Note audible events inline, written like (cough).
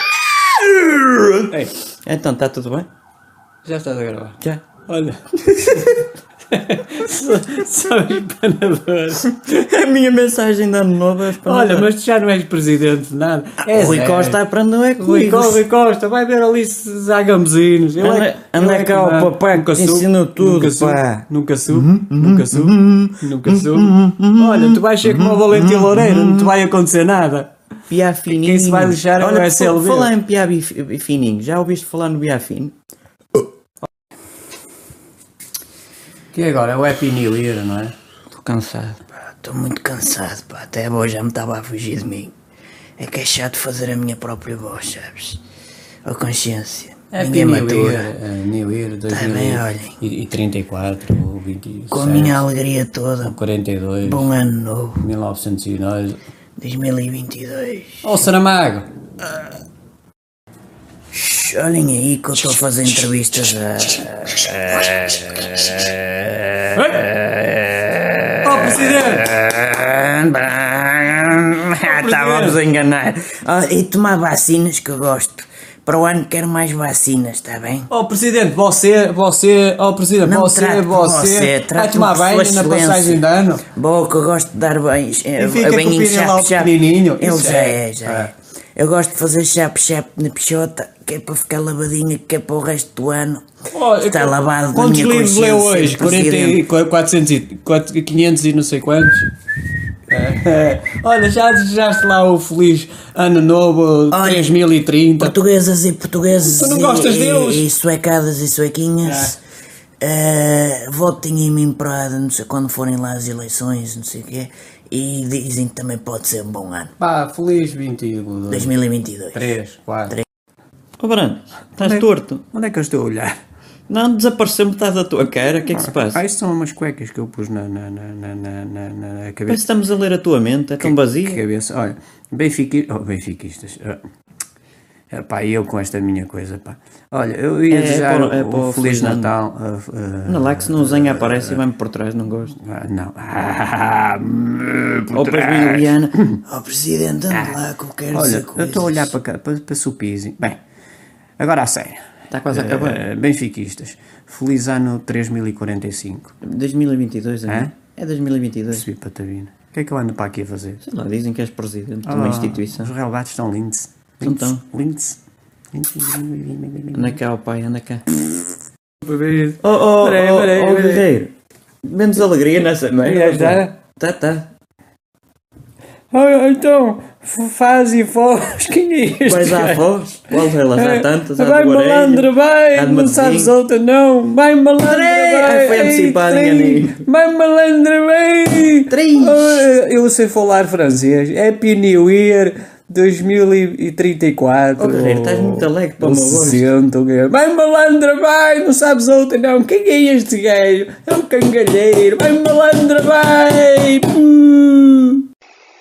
Ei, Então, está tudo bem? já estás a gravar. Já? (laughs) Olha. só, só o espanador. A minha mensagem de ano novo é Olha, mas tu já não és presidente de nada. És, Rui Costa aprendeu é Rui comigo. Costa, Rui Costa, vai ver ali se se há gambuzinos. Eu é que- Anda- anda eu é que cá, o não. papai Nunca que soube, ensina tudo, nunca soube, pá. Uhum, Nunca soube, nunca soube, nunca soube. Olha, tu vais ser como o Valentim Loureiro, não te Uhum, vai acontecer nada. Piá fininho. Quem se vai lixar é o Olha, por SLB. Falar em piá bif- fininho, já ouviste falar no piá fino? Que agora é o Happy New Year, não é? Estou cansado. Estou muito cansado, pá. Até a voz já me estava a fugir de mim. É que é chato fazer a minha própria voz, sabes? A consciência. É Ninguém matura. New Year é. Tá bem, olhem. 2034 ou 27, Com a minha alegria toda. 42, Bom ano novo. 1909. 2022. Ó oh, Saramago! Shhh, olhem aí que eu estou a fazer entrevistas a... Ó oh, Presidente! Estávamos Ah, a enganar. Ah, e tomar vacinas que eu gosto. Para o ano quero mais vacinas, está bem? Ó oh, Presidente, você, você, ó oh, Presidente, Não me você, trate de você, vai trate-me tomar de Sua banho na Excelência. passagem de ano? Boa, que eu gosto de dar banhos. E fica com o banhinho pirinha lá, o chape-chape. pequenininho. Ele Isso já é. é, já é. Eu gosto de fazer chape-chape na pichota, que é para ficar lavadinha, que é para o resto do ano. Ó, Está eu- lavado da Quantos minha livros leu consciência, hoje? 40, Presidente. e- 400 e, 4, 500 e não sei quantos? (laughs) É. Olha, já desejaste lá o feliz ano novo Olha, 2030? Portuguesas e portugueses. Tu não e- gostas e, deles? É. E suecadas e suequinhas. eh, votem em mim para não sei quando forem lá as eleições, não sei o quê. E dizem que também pode ser um bom ano. Pá, feliz um, 22, 2022. 3, 4. Ó Brando, estás torto? Onde é que eu estou a olhar? Não, desapareceu metade da tua cara, o que é que se passa? Ah, isto são umas cuecas que eu pus na, na, na, na, na, na- na Parece que cabeça. estamos a ler a tua mente, é tão vazia. Cabeça, olha, benfiqui, oh, benfiquistas. ah, pá, e eu com esta minha coisa, pá. Olha, eu ia É, é desejar para o- é o- para o o Feliz Feliz Ano. Natal. ah, f- ah, Anda lá que se não o Zenha aparece e vai-me por trás, não gosto. ah, não. Ah, Ou depois vem (laughs) o Viana. Ó presidente, Ah. ande lá que eu quero olha, dizer eu coisas. estou a olhar para cá, para, para Supisi. Bem, agora a sério. Está Tá quase a acabar. Ah, benfiquistas, feliz ano 3045. 2022, Hã? é? É 2022. Subi para a Tabina. O que é que eu ando para aqui a fazer? Sei lá, dizem que és presidente de Ah, uma instituição. Os relevados estão lindos. Então. Lindos. Lindos. Anda cá, ó pai, anda cá. Lindos. Oh, oh, Peraí, oh, peraí, oh, peraí. guerreiro. Menos alegria nessa merda. Já está? Tá, tá. Ah, então, f- faz e foz, (laughs) quem é este? Pois há gajo? É, fós, qual delas há tantas, há vai de orelha. malandra, há vai, de não matozinho. sabes outra não, vai malandra, Ei, vai, ai, foi antecipado, ei, enganei. três. vai malandra, vai, Três. Ah, eu sei falar francês, Happy New Year 2034, Oh, guerreiro, estás muito alegre para o ou meu gosto. 60, ou quê. vai malandra, vai, não sabes outra não, quem é este gajo? É um cangalheiro, vai malandra, vai, Puh.